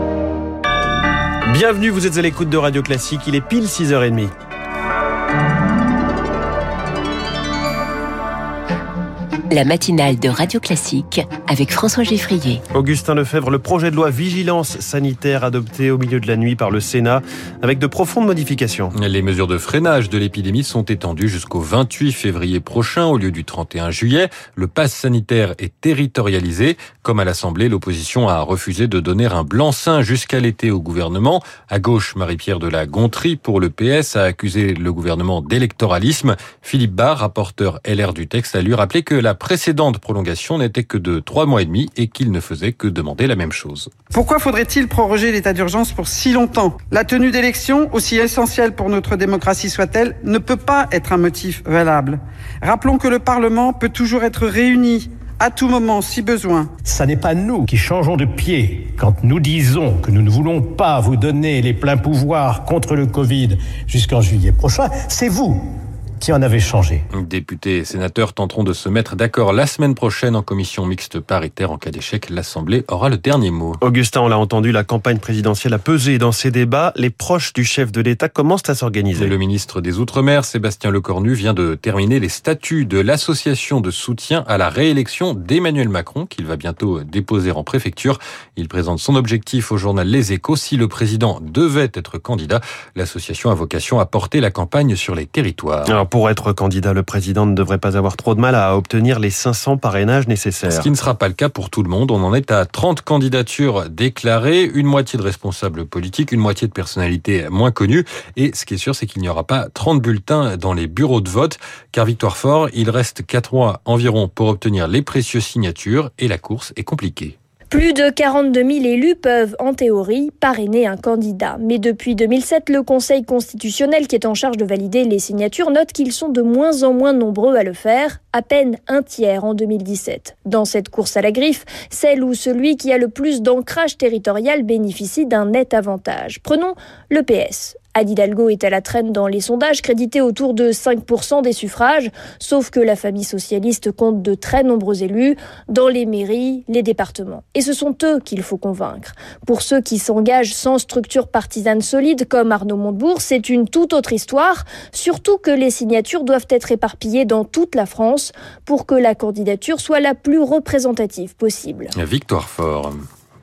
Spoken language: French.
Bienvenue, vous êtes à l'écoute de Radio Classique, il est pile 6h30. La matinale de Radio Classique avec François Geffrier. Augustin Lefebvre, le projet de loi vigilance sanitaire adopté au milieu de la nuit par le Sénat avec de profondes modifications. Les mesures de freinage de l'épidémie sont étendues jusqu'au 28 février prochain au lieu du 31 juillet. Le pass sanitaire est territorialisé. Comme à l'Assemblée, l'opposition a refusé de donner un blanc-seing jusqu'à l'été au gouvernement. À gauche, Marie-Pierre de la Gontrie pour le PS a accusé le gouvernement d'électoralisme. Philippe Barr, rapporteur LR du texte, a lui rappelé que la précédente prolongation n'était que de trois mois et demi et qu'il ne faisait que demander la même chose. Pourquoi faudrait-il proroger l'état d'urgence pour si longtemps? La tenue d'élections, aussi essentielle pour notre démocratie soit-elle, ne peut pas être un motif valable. Rappelons que le Parlement peut toujours être réuni à tout moment si besoin. Ça n'est pas nous qui changeons de pied quand nous disons que nous ne voulons pas vous donner les pleins pouvoirs contre le Covid jusqu'en juillet prochain, c'est vous qui en avait changé. Députés et sénateurs tenteront de se mettre d'accord la semaine prochaine en commission mixte paritaire. En cas d'échec, l'Assemblée aura le dernier mot. Augustin, on l'a entendu, la campagne présidentielle a pesé dans ces débats. Les proches du chef de l'État commencent à s'organiser. Le ministre des Outre-mer, Sébastien Lecornu, vient de terminer les statuts de l'association de soutien à la réélection d'Emmanuel Macron, qu'il va bientôt déposer en préfecture. Il présente son objectif au journal Les Échos. Si le président devait être candidat, l'association a vocation à porter la campagne sur les territoires pour être candidat, le président ne devrait pas avoir trop de mal à obtenir les 500 parrainages nécessaires. Ce qui ne sera pas le cas pour tout le monde. On en est à 30 candidatures déclarées, une moitié de responsables politiques, une moitié de personnalités moins connues. Et ce qui est sûr, c'est qu'il n'y aura pas 30 bulletins dans les bureaux de vote, car Victoire Fort, il reste 4 mois environ pour obtenir les précieuses signatures et la course est compliquée. Plus de 42 000 élus peuvent, en théorie, parrainer un candidat. Mais depuis 2007, le Conseil constitutionnel, qui est en charge de valider les signatures, note qu'ils sont de moins en moins nombreux à le faire, à peine un tiers en 2017. Dans cette course à la griffe, celle où celui qui a le plus d'ancrage territorial bénéficie d'un net avantage. Prenons le PS. Anne Hidalgo est à la traîne dans les sondages, crédité autour de 5% des suffrages, sauf que la famille socialiste compte de très nombreux élus dans les mairies, les départements. Et ce sont eux qu'il faut convaincre. Pour ceux qui s'engagent sans structure partisane solide, comme Arnaud Montebourg, c'est une toute autre histoire, surtout que les signatures doivent être éparpillées dans toute la France pour que la candidature soit la plus représentative possible. Victoire Fort.